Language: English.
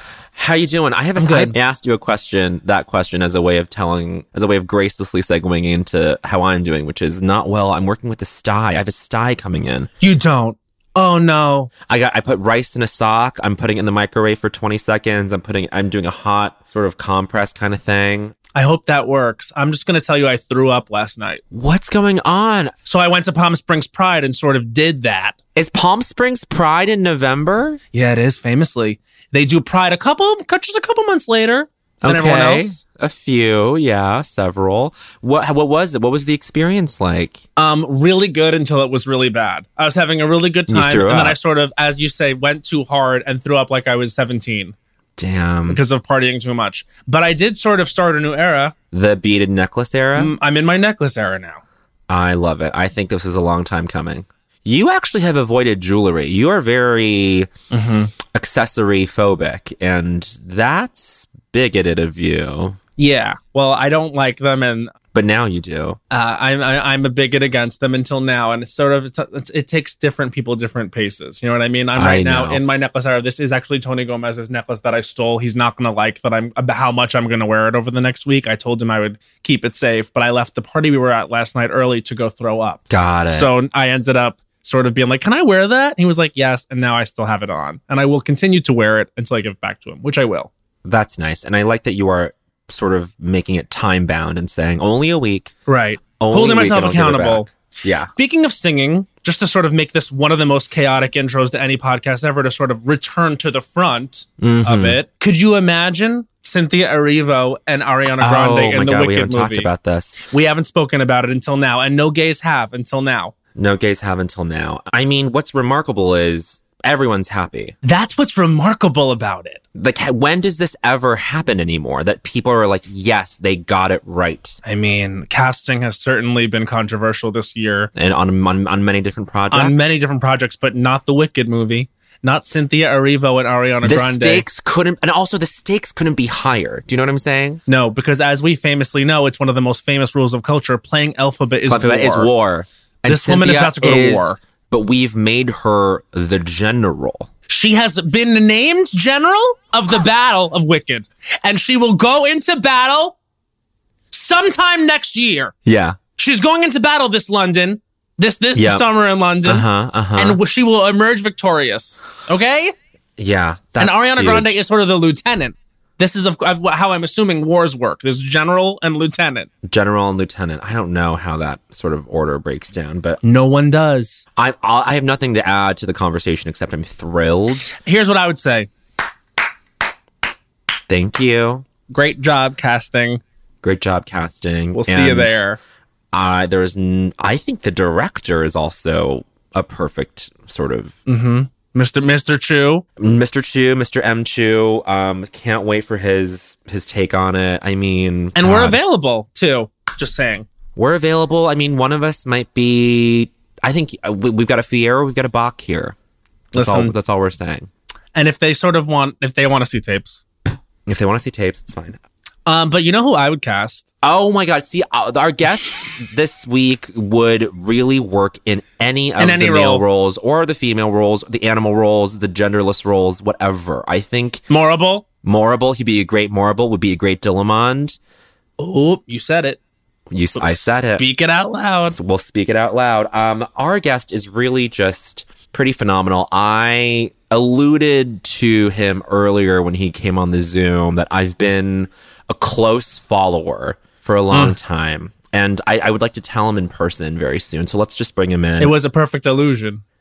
How you doing? I have a, I good. asked you a question, that question as a way of telling, as a way of gracelessly segueing into how I'm doing, which is not well. I'm working with a sty. I have a sty coming in. You don't. Oh, no. I got I put rice in a sock. I'm putting it in the microwave for 20 seconds. I'm putting I'm doing a hot sort of compress kind of thing. I hope that works. I'm just going to tell you, I threw up last night. What's going on? So I went to Palm Springs Pride and sort of did that. Is Palm Springs Pride in November? Yeah, it is famously. They do Pride a couple, just a couple months later than everyone else. a few, yeah, several. What what was it? What was the experience like? Um, really good until it was really bad. I was having a really good You time, threw and then up. I sort of, as you say, went too hard and threw up like I was 17 Damn, because of partying too much. But I did sort of start a new era. the beaded necklace era. Mm, I'm in my necklace era now. I love it. I think this is a long time coming. You actually have avoided jewelry. You are very Mm-hmm. accessory phobic, and that's bigoted of you. Yeah. Well, I don't like them, and But now you do. uh, I'm I, I'm a bigot against them until now, and it's sort of it's, it's, it takes different people different paces. You know what I mean? I'm I right now know. in my necklace era. This is actually Tony Gomez's necklace that I stole. He's not gonna like that. I'm about how much I'm gonna wear it over the next week. I told him I would keep it safe, but I left the party we were at last night early to go throw up. Got it. So I ended up sort of being like, "Can I wear that?" He was like, "Yes," and now I still have it on, and I will continue to wear it until I give it back to him, which I will. that's nice, and I like that you are sort of making it time bound and saying only a week. Right. Only Holding we can myself all give it accountable. back. Yeah. Speaking of singing, just to sort of make this one of the most chaotic intros to any podcast ever, to sort of return to the front Mm-hmm. of it, could you imagine Cynthia Erivo and Ariana oh Grande my in the god, we Wicked haven't movie? talked about this. we haven't spoken about it until now, and no gays have until now. No gays have until now. I mean, what's remarkable is everyone's happy. That's what's remarkable about it. Like, ha- when does this ever happen anymore? That people are like, yes, they got it right, I mean, casting has certainly been controversial this year and on on, on many different projects, on many different projects, but not the Wicked movie, not Cynthia Erivo and Ariana The Grande. stakes couldn't, and also the stakes couldn't be higher. Do you know what I'm saying? No, because as we famously know, it's one of the most famous rules of culture. Playing alphabet is Alphabet war. is war. And This woman is Cynthia about to go to war. but we've made her the general. She has been named general of the battle of Wicked, and she will go into battle sometime next year. Yeah. She's going into battle this London, this this Yep. summer in London, Uh huh. Uh huh. and w- she will emerge victorious. Okay, yeah. and that's Ariana huge. Grande is sort of the lieutenant. This is of, of how I'm assuming wars work. There's general and lieutenant. general and lieutenant. I don't know how that sort of order breaks down, but No one does. I I'll- I have nothing to add to the conversation except I'm thrilled. Here's what I would say: Thank you. Great job casting. Great job casting. We'll see you And, there. Uh, there's n- I think the director is also a perfect sort of Mr. Mr. Chu. Mr. Chu, Mr. M. Chu. Um, can't wait for his his take on it. I mean, And we're God, available too. Just saying. we're available. I mean, one of us might be. I think uh, we, we've got a Fiero, we've got a Bach here. That's all. Listen. That's all we're saying. And if they sort of want if they want to see tapes. If they want to see tapes, it's fine. Um, but you know who I would cast? Oh my God! See, uh, our guest this week would really work in any of In any the role. male roles, or the female roles, the animal roles, the genderless roles, whatever. I think Morable. Morrible, he'd be a great Morrible, would be a great Dillamond. Oh, you said it. You, s- I said it. Speak it out loud. So we'll speak it out loud. Um, our guest is really just pretty phenomenal. I alluded to him earlier when he came on the Zoom that I've been a close follower for a long time. And I, I would like to tell him in person very soon. So let's just bring him in. It was a perfect illusion.